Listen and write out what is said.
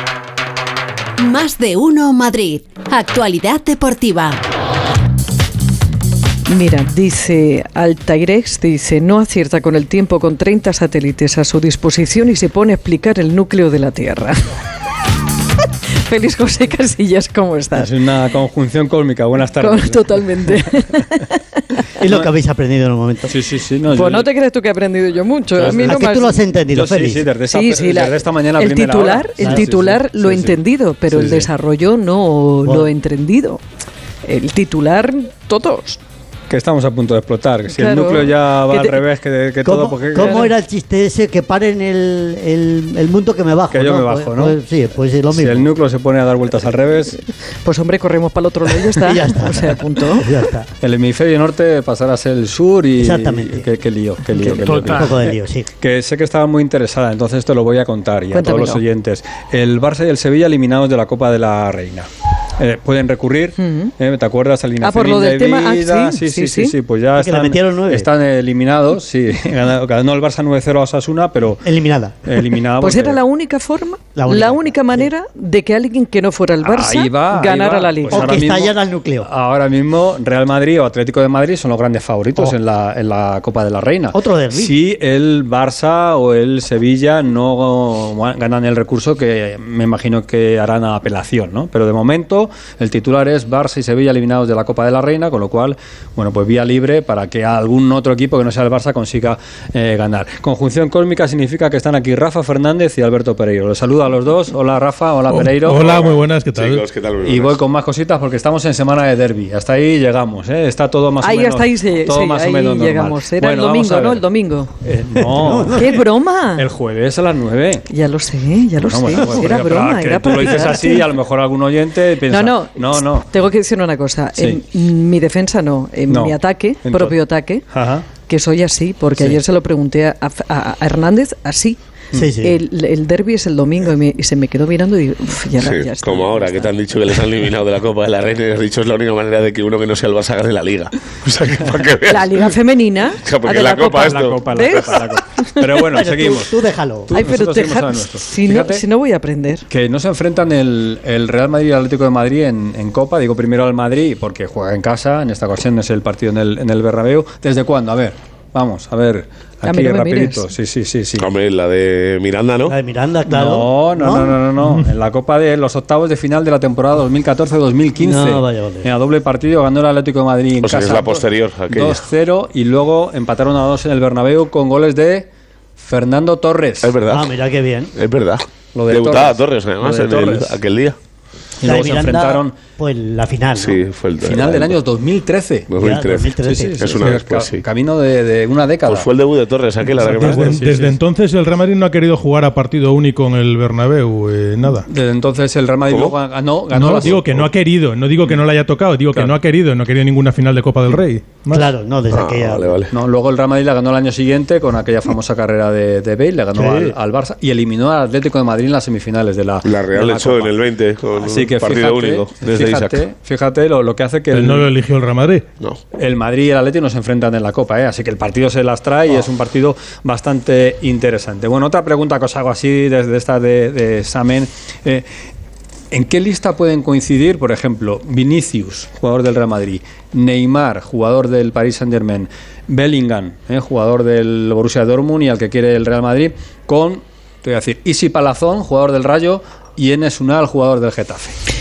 Más de uno Madrid. Actualidad deportiva. Mira, dice Altairex, dice, no acierta con el tiempo con 30 satélites a su disposición y se pone a explicar el núcleo de la Tierra. Feliz José Casillas, ¿cómo Es estás? una conjunción cósmica. Buenas Con- tardes. Totalmente. Es lo que habéis aprendido en el momento. Sí, sí, sí. No, yo- pues no te crees tú que he aprendido yo mucho. A mí ¿A no que me tú lo has entendido, yo sí, Félix? sí, desde, esa- Sí, sí, la- desde esta mañana a el primera titular, hora. el Sí, sí, titular sí, lo he sí. entendido, pero Sí, el sí. desarrollo no lo Bueno. he entendido. El titular, todos. Que estamos a punto de explotar. Si el Claro. núcleo ya va Que al te- revés que, que todo, ¿Cómo, porque... cómo era el chiste ese que paren el, el, el mundo que me bajo? Que yo ¿no? me bajo, Pues- ¿no? pues sí, pues es lo Si mismo. el núcleo se pone a dar vueltas al revés, Pues hombre, corremos para el otro lado y ya está. Y ya está. O sea, punto. Ya está. el hemisferio norte pasará a ser el sur y... Exactamente. Qué, qué lío, qué lío, qué lío. Un poco de lío, sí. Que sé que estaba muy interesada, entonces te lo voy a contar y a todos Cuéntamelo. los oyentes. El Barça y el Sevilla eliminados de la Copa de la Reina. Eh, pueden recurrir, Ujú. eh, ¿te acuerdas? Al Ah, por lo del tema, ah, indebida. sí, sí, sí, sí, sí, sí. sí, pues ya Es que le están, metieron nueve. están eliminados. Sí, ganó, ganó el Barça 9-0 a Osasuna, pero Eliminada. eliminada. Pues porque- era la única forma, la La única, única, manera de que alguien que no fuera el Barça Ahí va, ahí ganara va. la liga. Pues o ahora que mismo- Ah, estallan al núcleo. Ahora mismo Real Madrid o Atlético de Madrid son los grandes favoritos Oh. en, la, en la Copa de la Reina. Otro derbi. Si el Barça o el Sevilla no ganan el recurso que me imagino que harán a apelación, ¿no? Pero de momento el titular es Barça y Sevilla eliminados de la Copa de la Reina, con lo cual, bueno, pues vía libre para que algún otro equipo que no sea el Barça consiga eh, ganar. Conjunción cósmica significa que están aquí Rafa Fernández y Alberto Pereiro. Los saludo a los dos. Hola Rafa, hola Pereiro. Oh, Hola, muy buenas, ¿qué tal? Chicos, ¿qué tal? Muy Y voy buenas. con más cositas porque estamos en semana de derby. Hasta ahí llegamos, ¿eh? Está todo más Ahí o menos. hasta ahí, se- todo sí, más o ahí menos normal. llegamos. Era Bueno, el vamos domingo, a ¿no? ver. El domingo. Eh, no, ¡Qué broma! el jueves a las 9. Ya lo sé, ya lo sé. Sí, era broma, era tú para lo dices tirarte. así y a lo mejor algún oyente piensa. No, no, no. no. Tengo que decir una cosa. Sí. En mi defensa no, en No. mi ataque, Entonces- propio ataque, Ajá. que soy así, porque Sí. ayer se lo pregunté a, a- a Hernández así. Sí, sí. El, el derby es el domingo y, me- y se me quedó mirando y digo, "Uf, ya, Sí, ya está, como ya ahora, está". que te han dicho que les han eliminado de la Copa de la Reina y has dicho es la única manera de que uno que no sea el Barça gane la Liga. O sea, que para que veas. La Liga Femenina. Ja, porque de la Copa es- La copa, la ¿Ves? copa, la copa. Pero bueno, Pero tú- seguimos. Tú, déjalo. Tú- Ay, pero nosotros te seguimos a ja- lo nuestro. si, no, Fíjate. si no voy a aprender. Que no se enfrentan el, el Real Madrid y el Atlético de Madrid en, en Copa. Digo primero al Madrid porque juega en casa. En esta ocasión es el partido en el, en el Bernabéu. ¿Desde cuándo? A ver, vamos, a ver. A Aquí mí no me rapidito. mires. Sí, sí, sí, sí. Hombre, la de Miranda, ¿no? La de Miranda, No, claro. no, no, no, no, no. En la Copa de los octavos de final de la temporada 2014-2015. No, vaya, vale. En a doble partido ganó el Atlético de Madrid en O sea, casa. es la posterior, aquella. 2-0 y luego empataron a 2 en el Bernabéu con goles de Fernando Torres. Es verdad. Ah, mira qué bien. Es verdad. Lo de Debutaba Torres. Torres, Lo además, de en el- Torres. aquel día. Y La de luego se Miranda, enfrentaron Pues la final. ¿no? Sí, fue el final del año 2013. 2013. Sí, 2013. sí, sí, Es sí, una sí, vez, pues, ca- sí. Camino de, de una década. Pues fue el debut de Torres, aquel, ahora que me Desde, acuerdo. pues, desde entonces el Real Madrid no ha querido jugar a partido único en el Bernabéu, eh, nada. Desde entonces el Real Madrid ¿Cómo? luego ganó, ganó No, las- digo que no ha querido, no digo que no le haya tocado, digo Claro. que no ha querido, no ha querido ninguna final de Copa del Rey. Más. Claro, no, desde Ah, aquella. vale, vale. No, luego el Real Madrid la ganó el año siguiente con Mm. aquella famosa carrera de, de Bale, le ganó Sí. al, al Barça y eliminó al Atlético de Madrid en las semifinales de la, La de Real echó en Copa. el 20 con Así que un partido fíjate, único desde fíjate, Isaac. fíjate lo, lo que hace que Él el, no lo eligió el Real Madrid. No. el Madrid y el Atlético nos enfrentan en la Copa, ¿eh? así que el partido se las trae y es un partido bastante interesante. Bueno, otra pregunta que os hago así desde esta de, de examen. eh, ¿En qué lista pueden coincidir, por ejemplo, Vinicius, jugador del Real Madrid, Neymar, jugador del Paris Saint-Germain, Bellingham, eh, jugador del Borussia Dortmund y al que quiere el Real Madrid, con, te voy a decir, Isi Palazón, jugador del Rayo, y Enes Unal, jugador del Getafe?